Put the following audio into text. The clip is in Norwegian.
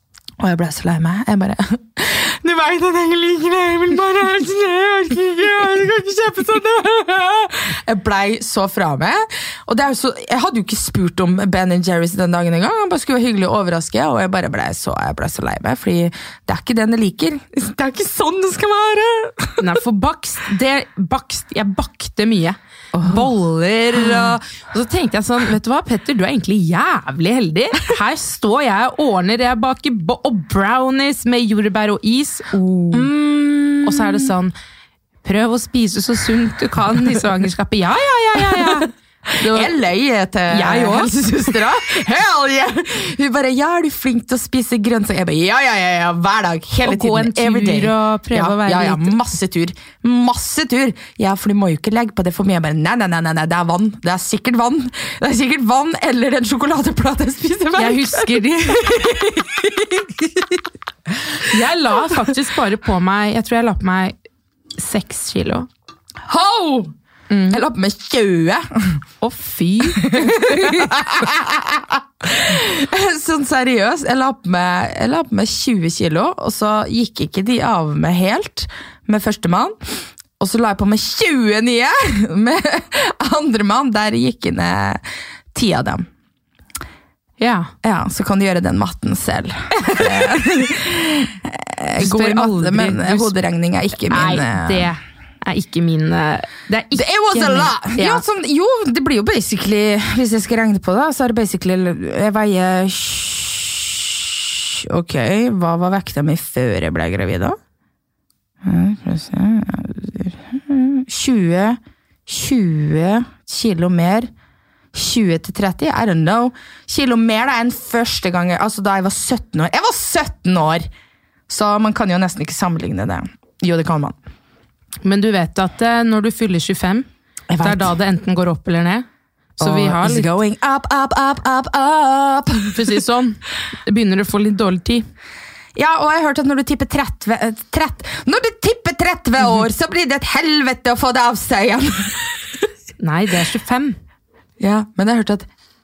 Og jeg ble så lei meg. Jeg bare Du veit at jeg liker det! Jeg vil bare ha snø! Jeg orker ikke! Jeg kan ikke kjøpe sånn! Jeg blei så fra meg. Og det er så, jeg hadde jo ikke spurt om Ben Jerry's den dagen engang. Han bare skulle være hyggelig og overraske, og jeg bare ble så, ble så lei meg. Fordi det er ikke den jeg liker. Det er ikke sånn det skal være! Nei, for bakst, det, bakst Jeg bakte mye. Boller og Og så tenkte jeg sånn, vet du hva, Petter, du er egentlig jævlig heldig. Her står jeg og ordner, jeg baker bo og brownies med jordbær og is. Oh. Og så er det sånn Prøv å spise så sunt du kan i svangerskapet. Ja, ja, ja, ja, ja. Var- Jeg løy til Jeg helsesøstera. Hell yeah! Hun bare 'ja, er du flink til å spise grønnsaker?' Jeg bare ja, ja, ja, ja, hver dag. Hele Og gå en tur og prøve ja, å være ja, ja, litt- Masse tur. Masse tur! Ja, for du må jo ikke legge på det for mye. Jeg bare, nei, nei, nei, nei, det er vann. Det er sikkert vann. Det er sikkert vann eller en sjokoladeplate jeg spiser hver Jeg husker de. Jeg la faktisk bare på meg Jeg tror jeg la på meg seks kilo. Ho! Jeg la på meg 20. Å, fy! Sånn seriøst. Jeg la, på meg, jeg la på meg 20 kilo, og så gikk ikke de av meg helt med førstemann. Og så la jeg på meg 20 nye med andremann. Der gikk det ned ti av dem. Ja. Ja, så kan du gjøre den matten selv. Jeg god i matte, men hoderegning er ikke min Nei, eh, det er ikke min eh, Det er ikke It was a min- lot! Ja. Jo, sånn, jo, det blir jo basically Hvis jeg skal regne på det, så er det basically Jeg veier Ok, hva var vekta mi før jeg ble gravid, da? 20 20 kilo mer. 20 til 30, I don't know. Kilo mer da enn første gang, altså da jeg var 17 år. Jeg var 17 år! Så man kan jo nesten ikke sammenligne det. Jo, det kan man. Men du vet at eh, når du fyller 25, det er da det enten går opp eller ned. Så vi har litt going up, up, up, up, up. For å si det sånn, begynner å få litt dårlig tid. Ja, og jeg har hørt at når du tipper 30, eh, 30 Når du tipper 30 år, så blir det et helvete å få det av seg igjen! Nei, det er 25. Ja, men jeg har hørt at eh,